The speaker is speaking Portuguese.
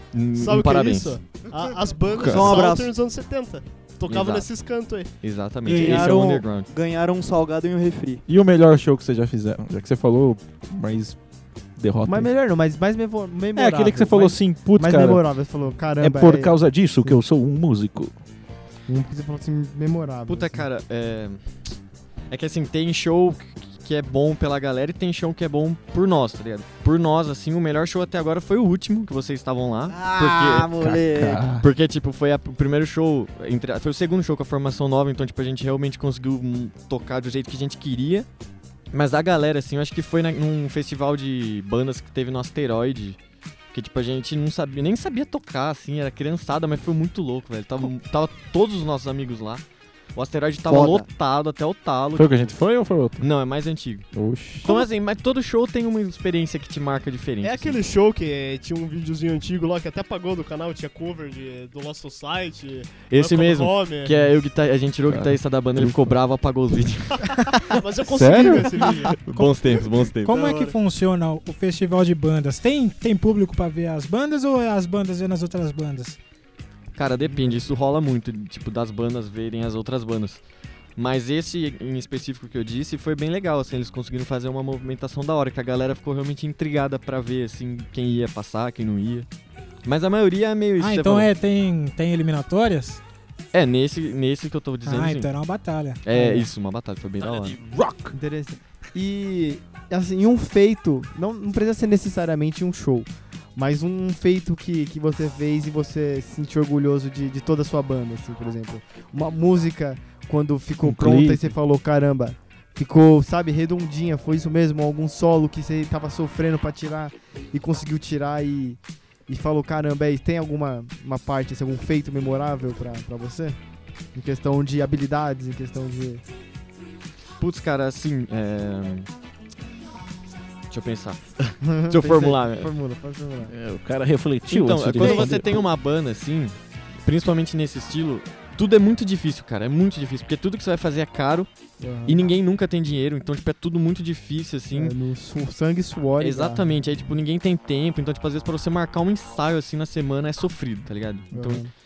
Um- Sabe o um que parabéns. é isso? A- as bandas Só um abraço. Southern dos anos 70. Tocavam Exato. nesses cantos aí. Exatamente. Esse é Ganharam- o underground. Ganharam um salgado e um refri. E o melhor show que vocês já fizeram? Já que você falou, mas derrota. Mas aí. melhor não, mas mais mevo- memorável. é aquele que você falou mais, assim, putz, Mais cara, memorável. Você falou, é caramba. por causa disso que eu sou um músico. Um que você falou assim, memorável. Puta, assim. cara, é. É que assim, tem show que- que é bom pela galera e tem show que é bom por nós, tá ligado? Por nós, assim, o melhor show até agora foi o último que vocês estavam lá. Ah, moleque. Cacá. Porque, tipo, foi a- o primeiro show. entre- foi o segundo show com a formação nova, então, tipo, a gente realmente conseguiu hum, tocar do jeito que a gente queria. Mas a galera, assim, eu acho que foi na- num festival de bandas que teve no Asteroide. Que, tipo, a gente não sabia, nem sabia tocar, assim, era criançada, mas foi muito louco, velho. Tava, tava todos os nossos amigos lá. O asteroide tava Foda. lotado até o talo. Foi o que a gente foi ou foi outro? Não, é mais antigo. Oxi. Então, assim, mas todo show tem uma experiência que te marca diferente. É assim. aquele show que tinha um videozinho antigo lá que até apagou do canal, tinha cover de, do Lost Society. Esse Welcome mesmo. Home. Que é eu, guitar- a gente tirou o Cara, guitarrista da banda, ele trufa. ficou bravo, apagou os vídeos. Mas eu consegui Sério? ver esse vídeo. bons tempos, bons tempos. Como da é que hora. funciona o festival de bandas? Tem, tem público pra ver as bandas ou é as bandas vendo as outras bandas? Cara, depende, isso rola muito, tipo, das bandas verem as outras bandas. Mas esse em específico que eu disse foi bem legal, assim, eles conseguiram fazer uma movimentação da hora, que a galera ficou realmente intrigada pra ver, assim, quem ia passar, quem não ia. Mas a maioria é meio isso. ah, que você então falou. é, tem, tem eliminatórias? É, nesse, nesse que eu tô dizendo, ah, sim. então era uma batalha. É isso, uma batalha, foi bem da hora. rock. Interessante. E, assim, um feito, não, não precisa ser necessariamente um show, mas um feito que, que você fez e você se sentiu orgulhoso de, de toda a sua banda, assim, por exemplo. Uma música, quando ficou Um pronta clipe. e você falou, caramba, ficou, sabe, redondinha, foi isso mesmo? Algum solo que você tava sofrendo pra tirar e conseguiu tirar e, e falou, caramba, é, isso." tem alguma uma parte, assim, algum feito memorável pra, pra você? Em questão de habilidades, em questão de... Putz, cara, assim, é... Deixa eu pensar. Deixa eu formular, né? Uhum. Formula, pode formular. É, o cara refletiu. Então, antes de quando responder. você tem uma banda assim, principalmente nesse estilo, tudo é muito difícil, cara. É muito difícil. Porque tudo que você vai fazer é caro e ninguém nunca tem dinheiro. Então, tipo, é tudo muito difícil, assim. Ah, É, no su- sangue, suor e Exatamente. Aí, tipo, ninguém tem tempo. Então, tipo, às vezes pra você marcar um ensaio assim na semana é sofrido, tá ligado? barro. Então,